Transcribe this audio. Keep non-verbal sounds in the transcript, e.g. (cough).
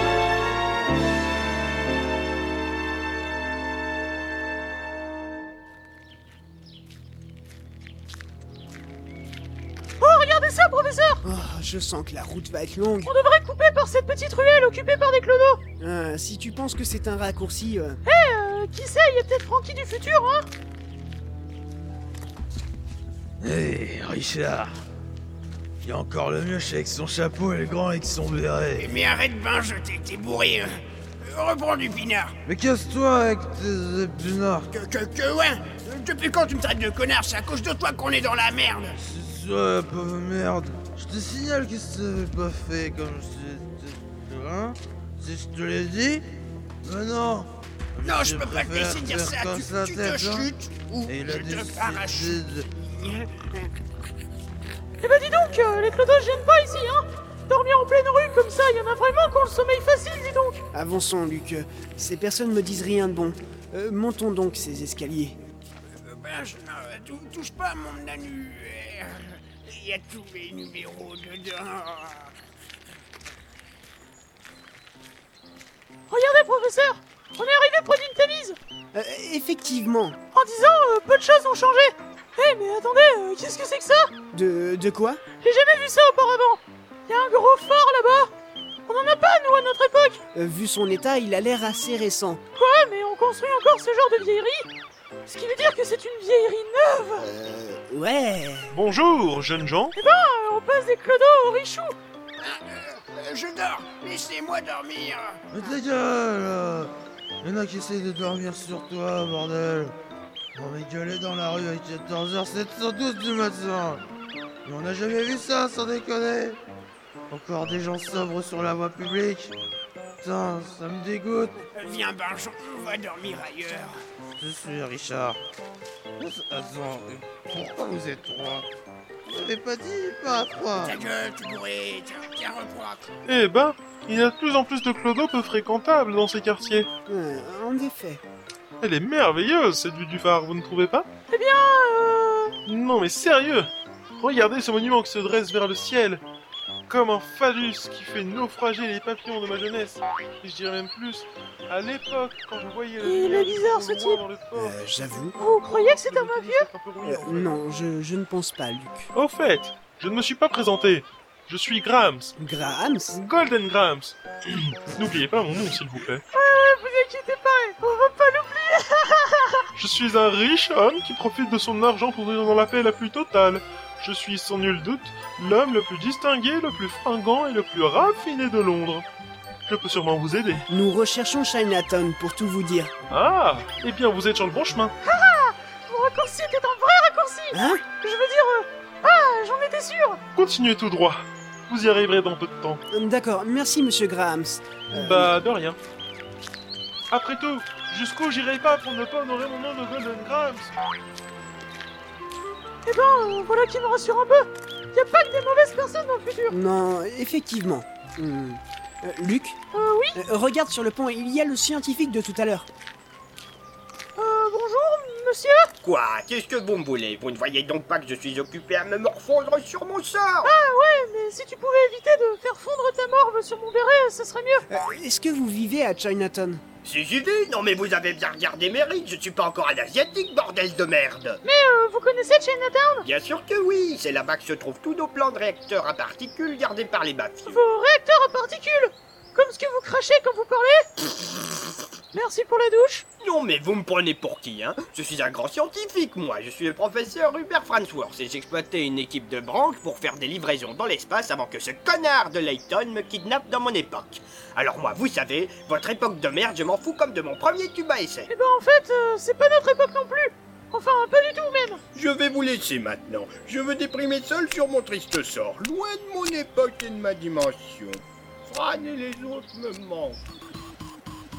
ça, professeur Oh, je sens que la route va être longue. On devrait couper par cette petite ruelle occupée par des clodos Euh, si tu penses que c'est un raccourci, euh, Hé, euh, qui sait, il y a peut-être Francky du futur, hein Hé, Richard Il y a encore le mieux, c'est avec son chapeau et le grand avec son béret. Mais arrête, ben, je t'ai t'es bourré. hein. Euh, Reprends du pinard. Mais casse-toi avec tes pinards Que, que, que, ouais. Euh, Depuis quand tu me traites de connard C'est à cause de toi qu'on est dans la merde. Toi, pauvre merde Je te signale que tu n'avais pas fait comme je te... Hein Si je te l'ai dit Mais non Non, je peux pas te préfère laisser dire faire ça. comme Tu- ça, tu t'es te bien. chutes ou Et il a je te décidé parachute. de- Eh ben dis donc, euh, les clodos se gênent pas ici, hein Dormir en pleine rue comme ça, il y en a vraiment qui ont le sommeil facile, dis donc avançons, Luc. Euh, Ces personnes me disent rien de bon. Euh, montons donc ces escaliers. Euh, Ben, je, euh, tou- touche pas à mon annuaire. Il y a tous mes numéros dedans. Regardez, professeur On est arrivé près d'une Tamise Euh, effectivement. En disant, euh, peu de choses ont changé Eh, mais attendez, euh, qu'est-ce que c'est que ça De, de quoi J'ai jamais vu ça auparavant Il y a un gros fort là-bas On en a pas, nous, à notre époque Euh, Vu son état, il a l'air assez récent. Quoi Mais on construit encore ce genre de vieillerie Ce qui veut dire que c'est une vieillerie neuve Ouais Bonjour, jeunes gens Eh ben, euh, on passe des clodos aux richoux Euh, Je dors. Laissez-moi dormir. Mais ta gueule Y'en a qui essayent de dormir sur toi, bordel On va gueuler dans la rue à 14h712 du matin Et on n'a jamais vu ça, sans déconner Encore des gens sobres sur la voie publique Putain, ça me dégoûte Euh, Viens, ben, je- on va dormir ailleurs. Je suis Richard. Attends, pourquoi vous êtes trois Je l'avais pas dit, pas trois Ta gueule, tu bourré. Tiens, tiens, reprends. Eh ben, il y a de plus en plus de clodos peu fréquentables dans ces quartiers. Euh, en effet. Elle est merveilleuse, cette vue du phare, vous ne trouvez pas Eh bien, euh... Non mais sérieux Regardez ce monument qui se dresse vers le ciel Comme un phallus qui fait naufrager les papillons de ma jeunesse. Et je dirais même plus, à l'époque, quand je voyais le... Il lumière est bizarre ce du jour dans type le- Euh, J'avoue. Vous croyez que c'est un Euh, mafieux non, je, je ne pense pas, Luc. Au fait, je ne me suis pas présenté. Je suis Grams. Grams Golden Grams. (clears throat) N'oubliez pas mon nom, s'il vous plaît. Ouais, ouais, vous inquiétez pas, on va pas l'oublier Je suis un riche homme qui profite de son argent pour vivre dans la paix la plus totale. Je suis sans nul doute l'homme le plus distingué, le plus fringant et le plus raffiné de Londres. Je peux sûrement vous aider. Nous recherchons Chinatown pour tout vous dire. Ah Eh bien, vous êtes sur le bon chemin. Ah Mon raccourci était un vrai raccourci Hein Je veux dire... euh, Ah, j'en étais sûr Continuez tout droit. Vous y arriverez dans peu de temps. Euh, D'accord, merci, monsieur Grams. Euh, Bah, de rien. Après tout, jusqu'où j'irai pas pour ne pas honorer mon nom de Golden Grams Eh ben, euh, voilà qui me rassure un peu Y a pas que des mauvaises personnes dans le futur Non, effectivement. Hmm. Euh, Luc Euh, oui Regarde sur le pont, il y a le scientifique de tout à l'heure. Euh, bonjour, monsieur Quoi Qu'est-ce que vous me voulez Vous ne voyez donc pas que je suis occupé à me morfondre sur mon Ah sort ouais, mais si tu pouvais éviter de faire fondre ta morve sur mon béret, ça serait mieux Euh, Est-ce que vous vivez à Chinatown Si j'y vais, non mais vous avez bien regardé mes rides, je suis pas encore un asiatique, bordel de merde Mais euh, vous connaissez Chinatown Bien sûr que oui, c'est là-bas que se trouvent tous nos plans de réacteurs à particules gardés par les mafieux. Vos réacteurs à particules Comme ce que vous crachez quand vous parlez Merci pour la douche Non mais vous me prenez pour qui, hein Je suis un grand scientifique, moi. Je suis le professeur Hubert Farnsworth et j'exploitais une équipe de branques pour faire des livraisons dans l'espace avant que ce connard de Layton me kidnappe dans mon époque. Alors moi, vous savez, votre époque de merde, je m'en fous comme de mon premier tube à essai. Eh ben en fait, euh, c'est pas notre époque non plus Enfin, pas du tout même Je vais vous laisser maintenant. Je veux déprimer seul sur mon triste sort, loin de mon époque et de ma dimension. Fran et les autres me manquent.